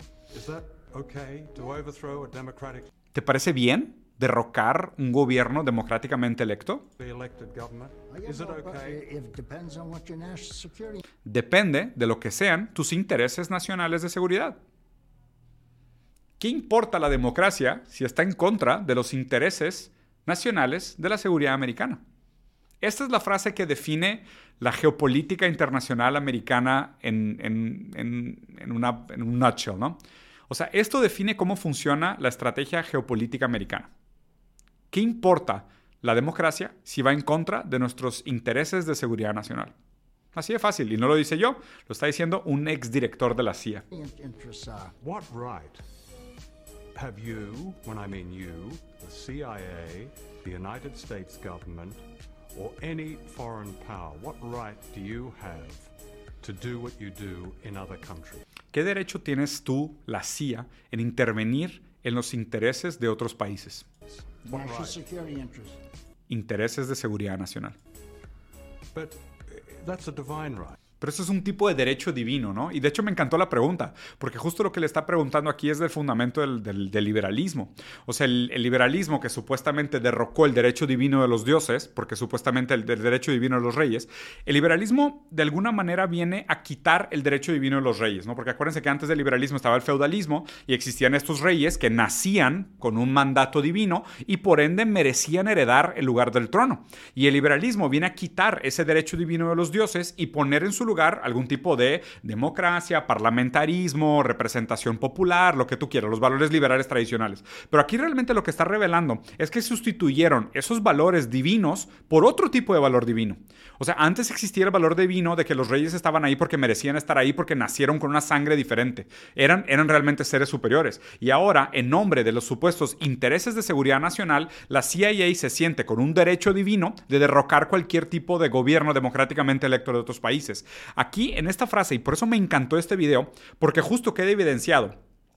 Is that okay to overthrow a democratically ¿Te parece bien derrocar un gobierno democráticamente electo? Depende de lo que sean tus intereses nacionales de seguridad. ¿Qué importa la democracia si está en contra de los intereses nacionales de la seguridad americana? Esta es la frase que define la geopolítica internacional americana en, en- en- en una, en un nutshell, ¿no? O sea, esto define cómo funciona la estrategia geopolítica americana. ¿Qué importa la democracia si va en contra de nuestros intereses de seguridad nacional? Así de fácil, y no lo dice yo, lo está diciendo un exdirector de la CIA. What right have you, when I mean you, the CIA, the United States government, or any foreign power, what right do you have to do what you do in other countries? ¿Qué derecho tienes tú, la CIA, en intervenir en los intereses de otros países? National right? security interests. Intereses de seguridad nacional. But uh, that's a divine right. Pero eso es un tipo de derecho divino, ¿no? Y de hecho me encantó la pregunta, porque justo lo que le está preguntando aquí es del fundamento del, liberalismo. O sea, el, el liberalismo que supuestamente derrocó el derecho divino de los dioses, porque supuestamente el, del derecho divino de los reyes, el liberalismo de alguna manera viene a quitar el derecho divino de los reyes, ¿no? Porque acuérdense que antes del liberalismo estaba el feudalismo y existían estos reyes que nacían con un mandato divino y por ende merecían heredar el lugar del trono. Y el liberalismo viene a quitar ese derecho divino de los dioses y poner en su lugar algún tipo de democracia, parlamentarismo, representación popular, lo que tú quieras, los valores liberales tradicionales. Pero aquí realmente lo que está revelando es que sustituyeron esos valores divinos por otro tipo de valor divino. O sea, antes existía el valor divino de que los reyes estaban ahí porque merecían estar ahí porque nacieron con una sangre diferente. Eran, eran realmente seres superiores. Y ahora, en nombre de los supuestos intereses de seguridad nacional, la CIA se siente con un derecho divino de derrocar cualquier tipo de gobierno democráticamente electo de otros países. Aquí, en esta frase, y por eso me encantó este video, porque justo queda evidenciado